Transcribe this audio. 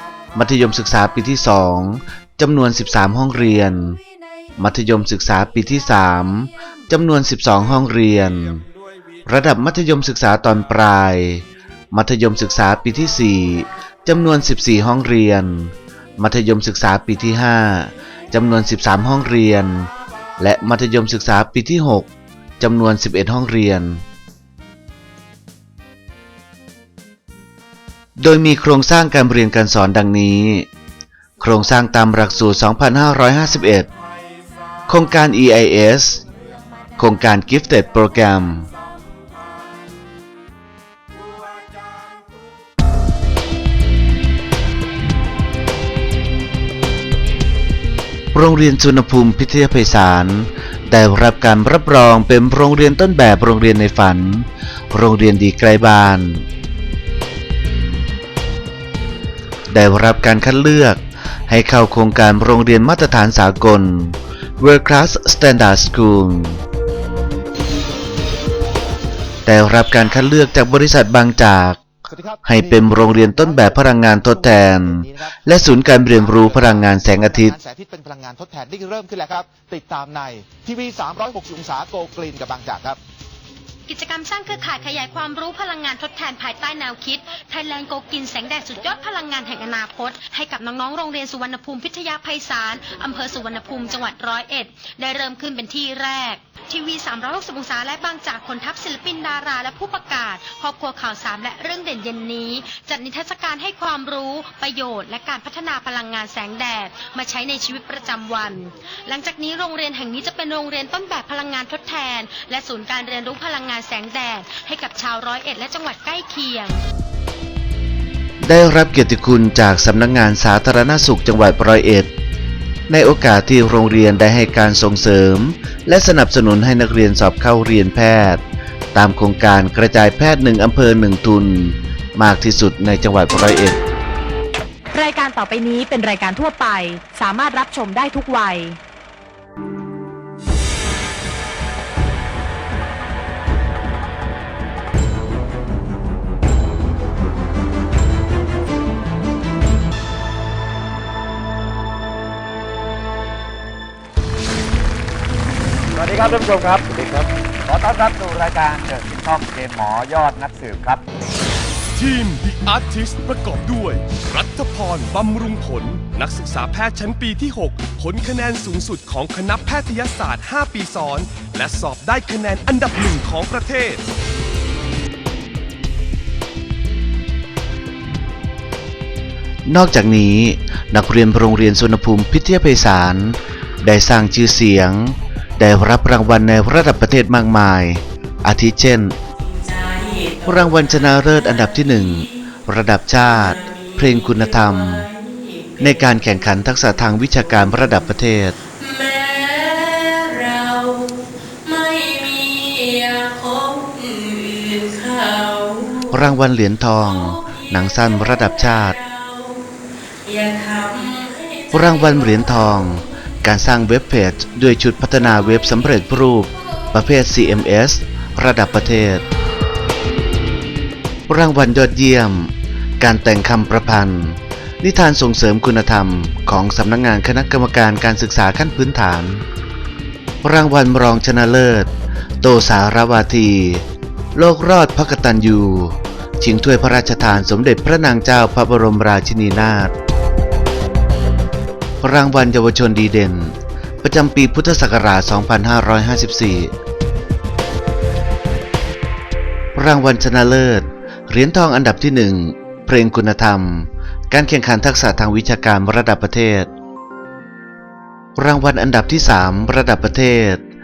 มัธยมศึกษาปีที่ 2จำนวน 13 ห้องเรียน มัธยมศึกษาปีที่ 3จำนวน 12 ห้องเรียน ระดับมัธยมศึกษาตอนปลาย มัธยมศึกษาปีที่ 4จำนวน 14 ห้องเรียน มัธยมศึกษาปีที่ 5จำนวน 13 ห้องเรียน และมัธยมศึกษาปีที่ 6จำนวน 11 ห้องเรียน โดยมีโครงสร้างการเรียนการสอนดังนี้ โครงสร้างตามหลักสูตร 2551 โครงการ EIS โครงการ Gifted Program โรงเรียนสุวรรณภูมิพิทยาไพศาลได้รับการรับรองเป็นโรงเรียนต้นแบบโรงเรียนในฝัน โรงเรียนดีใกลบ้าน ได้รับการคัดเลือกให้เข้าโครงการโรงเรียนมาตรฐานสากล World Class Standard School ได้รับการคัดเลือกจากบริษัทบางจาก ให้เป็นโรงเรียนต้นแบบพลังงานทดแทน และศูนย์การเรียนรู้พลังงานแสงอาทิตย์แสงอาทิตย์เป็นพลังงานทดแทนที่เริ่มขึ้นแล้วครับ ติดตามในทีวี360องศาโกกรีนกับบางจากครับกิจกรรมสร้างเครือข่ายขยายความรู้พลังงานทดแทนภายใต้แนวคิด Thailand Go กินแสงแดดสุดยอดพลังงานแห่งอนาคต ให้กับน้องๆ โรงเรียนสุวรรณภูมิพิทยาภัยศาลอำเภอสุวรรณภูมิจังหวัดร้อยเอ็ด ได้เริ่มขึ้นเป็นที่แรก ทีวี 360 องศาและบางจากคนทัพศิลปินดาราและผู้ประกาศครอบครัวข่าวสามและเรื่องเด่นเย็นนี้ จัดนิทรรศการให้ความรู้ประโยชน์ และการพัฒนาพลังงานแสงแดด มาใช้ในชีวิตประจำวัน หลังจากนี้โรงเรียนแห่งนี้จะเป็นโรงเรียนต้นแบบพลังงานทดแทน และศูนย์การเรียนรู้พลังงานแสงแดด ให้กับชาวร้อยเอ็ดและจังหวัดใกล้เคียงได้รับเกียรติคุณจากสำนักงานสาธารณสุขจังหวัดร้อยเอ็ด ในโอกาสที่โรงเรียนได้ให้การส่งเสริม และสนับสนุนให้นักเรียนสอบเข้าเรียนแพทย์ ตามโครงการกระจายแพทย์หนึ่งอำเภอหนึ่งทุน มากที่สุดในจังหวัดร้อยเอ็ด รายการต่อไปนี้เป็นรายการทั่วไป สามารถรับชมได้ทุกวัย ครับท่านผู้ชมครับ สวัสดีครับ ขอต้อนรับสู่รายการเดอะซิทคอมเกมหมอยอดนักสืบครับ ทีม The Artist ประกอบด้วย รัฐพร บำรุงผล นักศึกษาแพทย์ชั้นปีที่ 6 ผลคะแนนสูงสุดของคณะแพทยศาสตร์ 5 ปีซ้อน และสอบได้คะแนนอันดับหนึ่งของประเทศ นอกจากนี้ นักเรียนโรงเรียนสุวรรณภูมิพิทยาภัยสารได้สร้างชื่อเสียง ได้รับรางวัลในระดับประเทศมากมาย อาทิเช่น รางวัลชนะเลิศอันดับที่หนึ่งระดับชาติ เพลงคุณธรรม ในการแข่งขันทักษะทางวิชาการระดับประเทศแม้เราไม่มีพบอื่นเขารางวัลเหรียญทอง หนังสั้นระดับชาติอย่าทำให้รางวัลเหรียญทอง การสร้างเว็บเพจด้วยชุดพัฒนาเว็บสำเร็จรูป ประเภท CMS ระดับประเทศ รางวัลยอดเยี่ยม การแต่งคำประพันธ์ นิทานส่งเสริมคุณธรรมของสำนักงงานคณะกรรมการการศึกษาขั้นพื้นฐาน รางวัลรองชนะเลิศ โตสารวาที โลกรอดพระกตัญญูชิงถ้วยพระราชทานสมเด็จพระนางเจ้าพระบรมราชินีนาถ รางวัลเยาวชนดีเด่น ประจำปีพุทธศักราช 2554 รางวัลชนะเลิศ เหรียญทองอันดับที่หนึ่งเพลงคุณธรรม การแข่งขันทักษะทางวิชาการระดับประเทศ รางวัลอันดับที่ 3 ระดับประเทศ